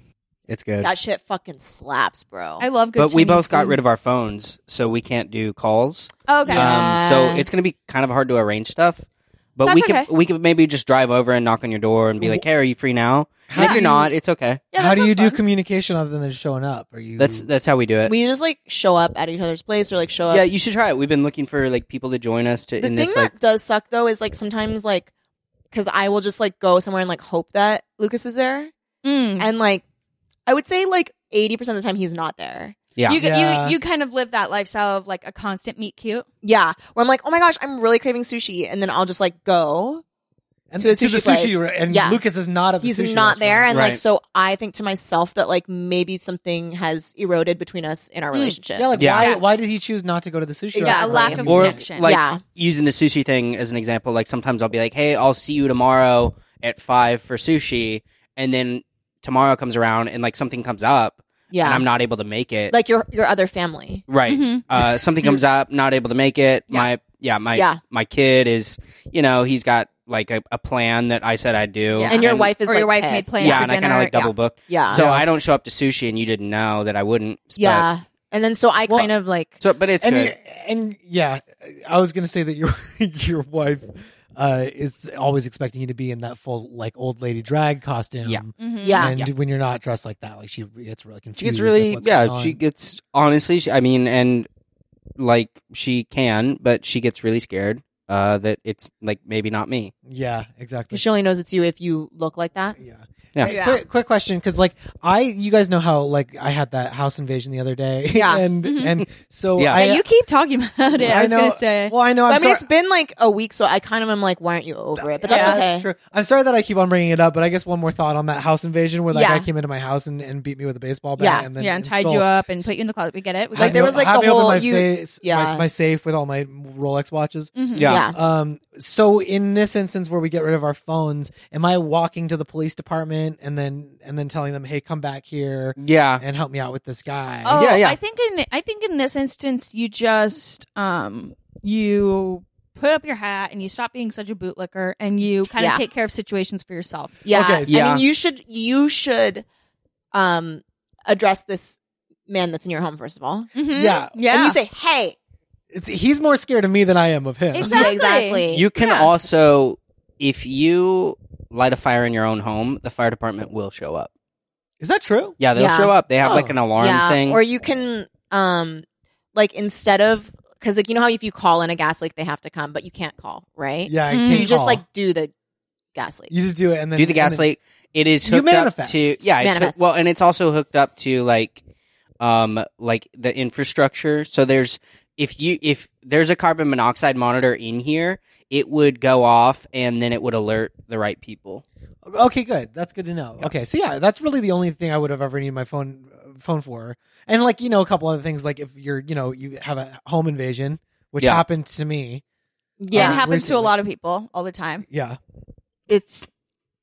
It's good. That shit fucking slaps, bro. I love good. But we both got rid of our phones, so we can't do calls. Oh, Okay. Um, Yeah. so it's going to be kind of hard to arrange stuff. But That's we could okay. we could maybe just drive over and knock on your door and be like, "Hey, are you free now?" How And if you're do you- not, it's okay. Yeah, how that do you sounds do fun. communication other than just showing up? Are you? That's that's how we do it. we just like show up at each other's place or like show up. yeah, you should try it. We've been looking for like people to join us to the thing in this that like does suck though is like sometimes like because I will just like go somewhere and like hope that Lucas is there. Mm. And like I would say like 80% of the time he's not there. yeah. You, Yeah. you you kind of live that lifestyle of like a constant meet cute. Yeah. Where I'm like, oh my gosh, I'm really craving sushi. And then I'll just like go. and to a the sushi place. sushi, re- and Yeah. Lucas is not at the he's sushi not there restaurant. and like Right. so i think to myself that like maybe something has eroded between us in our Mm. relationship yeah, like Yeah. why? Why did he choose not to go to the sushi? Yeah, Yeah, a restaurant? lack of Or, connection. like- yeah using the sushi thing as an example, like sometimes I'll be like, "Hey, I'll see you tomorrow at 5 for sushi." And then tomorrow comes around and like something comes up yeah and I'm not able to make it. like your your other family right. Mhm. Uh something comes up, not able to make it. Yeah. My yeah, my Yeah. my kid is, you know, he's got like a, a plan that I said I'd do. Yeah. and your wife is Or like, your wife made pissed. plans. Yeah, for and I kind dinner, of like yeah. double booked. yeah So Yeah. I don't show up to sushi and you didn't know that I wouldn't. but- yeah and then so i Well- kind of like So but it's and good. and yeah, I was gonna say that your your wife uh, is always expecting you to be in that full like old lady drag costume. Yeah. Mhm. Yeah. and when you're not dressed like that, like she gets really confused. She gets like, really, what's going yeah. on. She gets honestly. She, I mean, and like she can, but she gets really scared uh, that it's like maybe not me. yeah, exactly. 'cause she only knows it's you if you look like that Yeah. Yeah. Hey, Yeah. Quick, quick question, because like I, you guys know how like I had that house invasion the other day. Yeah. and Mhm. and so Yeah. I, Yeah, you keep talking about it. I, I was know- gonna say. well, I know. But I'm i mean sorry. it's been like a week so i kind of am like why aren't you over it but that's Yeah, okay true. I'm sorry that I keep on bringing it up, but I guess one more thought on that house invasion where that Yeah. guy came into my house and, and beat me with a baseball bat Yeah. and then yeah, and tied stole- you up and put you in the closet. We get it. We had Like, get there me- it. was, like, had the me open whole- my you- face, my- yeah. my, safe with all my Rolex watches. Mhm. Yeah. yeah Um, so in this instance where we get rid of our phones, am I walking to the police department and then and then telling them, hey, come back here Yeah, and help me out with this guy? Oh, Yeah, yeah. I think in I think in this instance, you just um you put up your hat and you stop being such a bootlicker and you kind Yeah. of take care of situations for yourself. yeah Okay, i yeah. mean you should you should um address this man that's in your home first of all Mhm. Yeah. yeah. and you say hey It's, he's more scared of me than I am of him. Exactly. Yeah, exactly you can Yeah. also if you light a fire in your own home, the fire department will show up. Is that true? Yeah, they'll Yeah. show up. They have Oh. like an alarm thing. Or you can um like instead of because like you know how if you call in a gas leak they have to come, but you can't call, right? Yeah, I Mm. So can't you just call. like do the gas leak. you just do it and then do the gas and then- leak. It is You hooked up manifest. to yeah. It's Manifest. hoo- well, and it's also hooked up to like um like the infrastructure. So there's if you if there's a carbon monoxide monitor in here, it would go off and then it would alert the right people. Okay, good. That's good to know. Yeah. Okay, so yeah, that's really the only thing I would have ever needed my phone phone for, and like you know, a couple other things like if you're you know you have a home invasion, which Yeah. happened to me. Yeah, yeah. it happens to a recently. lot of people all the time. Yeah, it's